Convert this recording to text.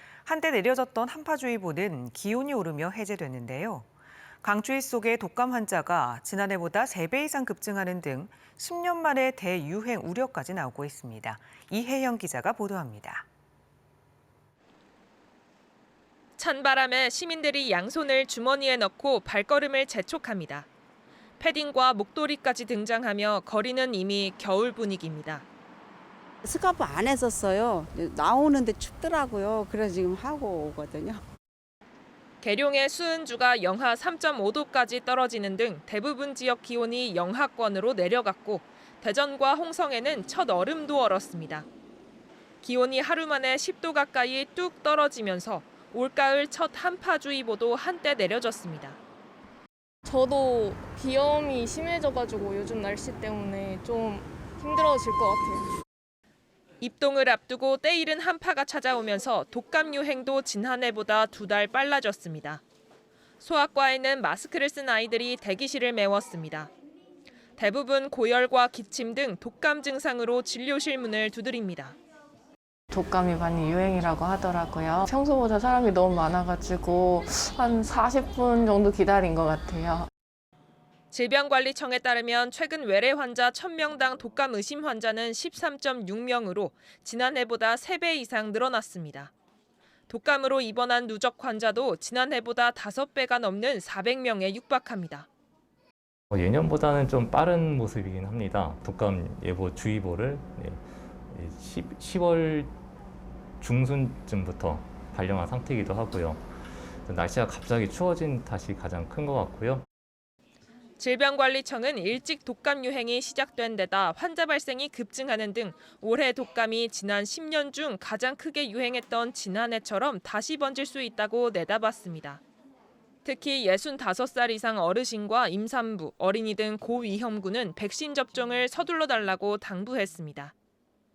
한때 내려졌던 한파주의보는 기온이 오르며 해제됐는데요. 강추위 속에 독감 환자가 지난해보다 3배 이상 급증하는 등 10년 만에 대유행 우려까지 나오고 있습니다. 이혜영 기자가 보도합니다. 찬바람에 시민들이 양손을 주머니에 넣고 발걸음을 재촉합니다. 패딩과 목도리까지 등장하며 거리는 이미 겨울 분위기입니다. 스카프 안 했었어요. 나오는데 춥더라고요. 그래서 지금 하고 오거든요. 계룡의 수은주가 영하 3.5도까지 떨어지는 등 대부분 지역 기온이 영하권으로 내려갔고 대전과 홍성에는 첫 얼음도 얼었습니다. 기온이 하루 만에 10도 가까이 뚝 떨어지면서 올가을 첫 한파주의보도 한때 내려졌습니다. 저도 비염이 심해져가지고 요즘 날씨 때문에 좀 힘들어질 것 같아요. 입동을 앞두고 때이른 한파가 찾아오면서 독감 유행도 지난해보다 두 달 빨라졌습니다. 소아과에는 마스크를 쓴 아이들이 대기실을 메웠습니다. 대부분 고열과 기침 등 독감 증상으로 진료실 문을 두드립니다. 독감이 많이 유행이라고 하더라고요. 평소보다 사람이 너무 많아가지고 한 40분 정도 기다린 것 같아요. 질병관리청에 따르면 최근 외래 환자 1000명당 독감 의심 환자는 13.6명으로 지난해보다 3배 이상 늘어났습니다. 독감으로 입원한 누적 환자도 지난해보다 5배가 넘는 400명에 육박합니다. 어, 예년보다는 좀 빠른 모습이긴 합니다. 독감 예보 주의보를 10, 월 중순쯤부터 발령한 상태이기도 하고요. 날씨가 갑자기 추워진 탓이 가장 큰 것 같고요. 질병관리청은 일찍 독감 유행이 시작된 데다 환자 발생이 급증하는 등 올해 독감이 지난 10년 중 가장 크게 유행했던 지난해처럼 다시 번질 수 있다고 내다봤습니다. 특히 65살 이상 어르신과 임산부, 어린이 등 고위험군은 백신 접종을 서둘러 달라고 당부했습니다.